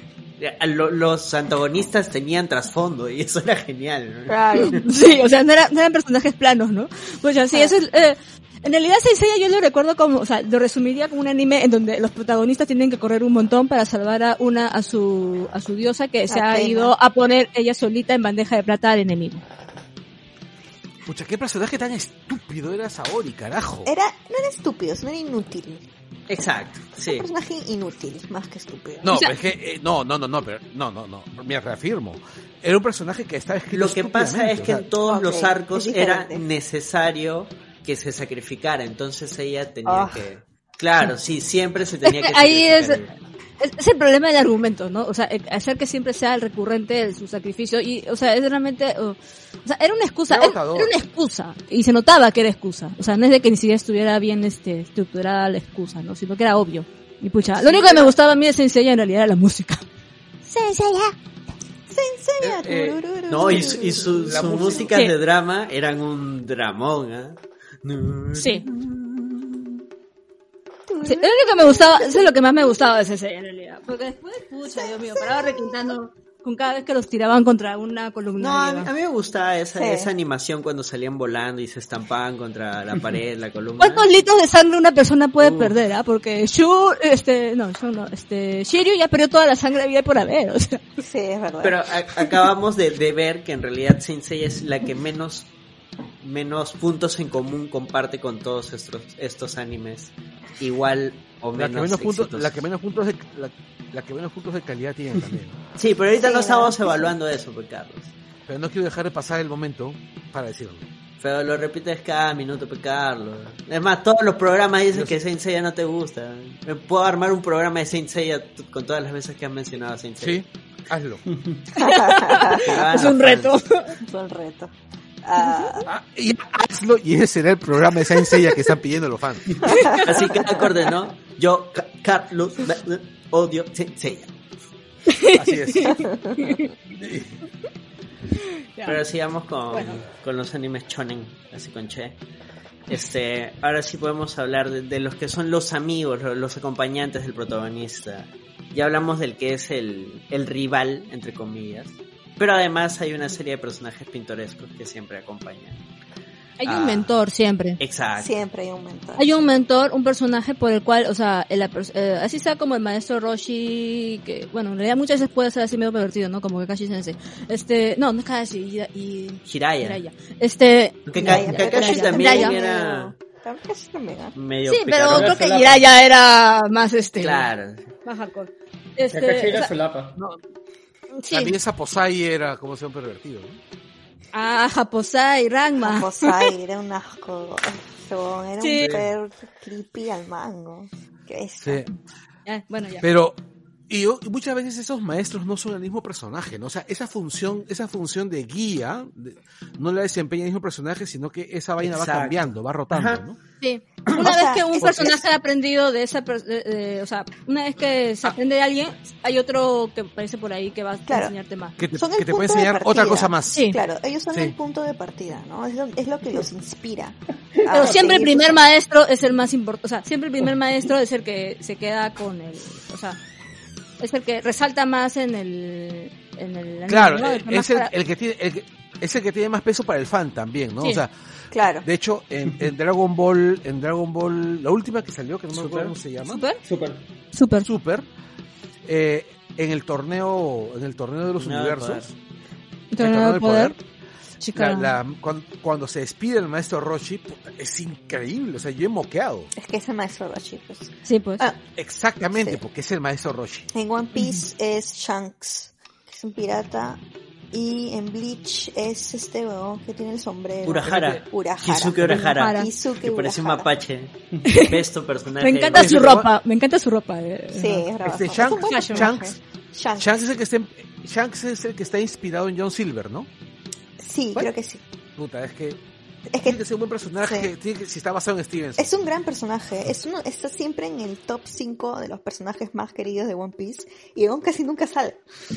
los antagonistas tenían trasfondo y eso era genial. ¿no? Sí, o sea, no, era- no eran personajes planos, ¿no? Pues ya, sí, eso es... eh, en realidad, Saint Seiya yo lo recuerdo como, o sea, lo resumiría como un anime en donde los protagonistas tienen que correr un montón para salvar a una, a su, a su diosa que se ha Atena. ido a poner ella solita en bandeja de plata al enemigo. Pucha, qué personaje tan estúpido era Saori, carajo. Era, no era estúpido, no era inútil. Exacto, Era sí. Un personaje inútil, más que estúpido. No, O sea- pero es que, eh, no, no, no, no, pero, no, no, no, me reafirmo. Era un personaje que estaba escrito Lo que pasa es estúpidamente, que o sea, en todos ok, los arcos es era diferente. necesario que se sacrificara, entonces ella tenía Ah. que... Claro, sí, siempre se tenía que que ahí es- sacrificar. Es, es el problema del argumento, ¿no? O sea, el- hacer que siempre sea el recurrente de su sacrificio y, o sea, es realmente, oh, o sea, era una excusa, Era era, agotador. era una excusa y se notaba que era excusa. O sea, no es de que ni siquiera estuviera bien, este, estructurada la excusa, ¿no? Sino que era obvio. Y pucha, lo único que me gustaba a mí de Sencilla en realidad era la música. Enseña, Eh, eh, turururu. No, y su, y su, La su música. música Sí. de drama eran un dramón, ¿ah? Sí. Sí, lo único que me gustaba, eso es lo que más me gustaba de Sensei en realidad. Porque después, pucha, Dios mío, paraba requintando con cada vez que los tiraban contra una columna. No, a mí, griega. a mí me gustaba esa, Sí. esa animación cuando salían volando y se estampaban contra la pared, la columna. ¿Cuántos litros de sangre una persona puede Uh. perder, ah? Porque Shu, este, no, Shu no, este, Shiryu ya perdió toda la sangre vida por haber, o sea. Sí, es verdad. Pero a- acabamos de, de ver que en realidad Sensei es la que menos, menos puntos en común comparte con todos estos, estos animes. Igual o La menos, que, menos puntos, exitosos. la, que menos puntos de, la, la que menos puntos de calidad tiene también. Sí, pero ahorita Sí, no la estamos verdad que sí. evaluando eso, pues, Carlos. Pero no quiero dejar de pasar el momento para decirlo. Pero lo repites cada minuto, pues, Carlos. Es más, todos los programas dicen Yo que Saint Seiya no te gusta. Puedo armar un programa de Saint Seiya t- con todas las veces que han mencionado a Saint Seiya. Sí, hazlo. Te van Es a fans. un reto. Es un Ah, reto. Ah, Ah, y hazlo y ese será el programa de Saint Seiya que están pidiendo los fans. Así que acorde, ¿no? Yo, Ca- Carlos, me- me- odio Saint Seiya. Así es. Pero sigamos con, con los animes shonen, así con che. Este, ahora sí podemos hablar de, de los que son los amigos, lo- los acompañantes del protagonista. Ya hablamos del que es el, el rival, entre comillas. Pero además hay una serie de personajes pintorescos que siempre acompañan. Hay Ah. un mentor siempre. Exacto. siempre hay un mentor. Hay un mentor, un personaje por el cual, o sea, el- la pers- eh, así sea como el maestro Roshi, que, bueno, en realidad muchas veces puede ser así medio pervertido, ¿no? Como Kakashi Sensei. Este, no, no es Kakashi, y, y Hiraya. Jiraiya. Este, Aunque Ka- Jiraiya. Kakashi Jiraiya. también Jiraiya. era Kakashi también, ¿ah? medio sí, pero picarón. creo que Solapa. Jiraiya era más este, Claro. más hardcore. La Este, caja o era sea, solapa. sí. También esa Posai era como sea un pervertido. ¿no? Ah, Japosai, Rangma. Bosai era un asco. Ese huevón Ah. Era Sí. un perro creepy al mango. Qué bestia. Sí. Ya, bueno, ya. Ah, Pero y, yo- y muchas veces esos maestros no son el mismo personaje, ¿no? O sea, esa función, esa función de guía de- no la desempeña el mismo personaje, sino que esa vaina va Exacto. cambiando, va rotando, Ajá. ¿no? Sí. Una O sea, vez que un es- personaje ha aprendido de esa, per- de- de- o sea, una vez que Ah. se aprende de alguien, hay otro que aparece por ahí que va a Claro. enseñarte más. Que te, Son el que te puede punto de enseñar otra partida. cosa más. Sí. Claro, ellos son Sí. el punto de partida, ¿no? Es lo, es lo que los inspira. Ah, Pero siempre el primer maestro es el más importante, o sea, siempre el primer maestro es el que se queda con el, o sea, es el que resalta más en el, en el anime, Claro, ¿no? eh, El que más es el, para- el que tiene, el que- es el que tiene más peso para el fan también, ¿no? Sí. O sea, Claro. de hecho, en, en Dragon Ball, en Dragon Ball, la última que salió, que no me Super. acuerdo cómo se llama, super, Super. super. Super, eh, en el torneo, en el torneo de los Torneo del universos, el Torneo del poder, chica. la- la- cuan- cuando, se despide el maestro Roshi, puta, es increíble, o sea, yo he moqueado. Es que ese maestro Roshi, pues. Sí, pues. Ah, Exactamente, Sí. porque es el maestro Roshi. En One Piece es Shanks, que es un pirata. Y en Bleach es este huevón que tiene el sombrero. Urahara. Urahara. Kisuke Urahara. Kisuke Que parece un Urahara. mapache. Besto personaje. me encanta es su el robot. ropa, me encanta su ropa. eh, Sí, es Este, bravazo. Es un Shanks- buen Shanks- personaje. Shanks. Shanks es el que está, en- Shanks es el que está inspirado en John Silver, ¿no? Sí, creo que sí. Puta, es que Es tiene que que ser un buen personaje, Sí. tiene que, si está basado en Stevenson. es un gran personaje. Es uno, está siempre en el top 5 de los personajes más queridos de One Piece. Y aún casi nunca sale.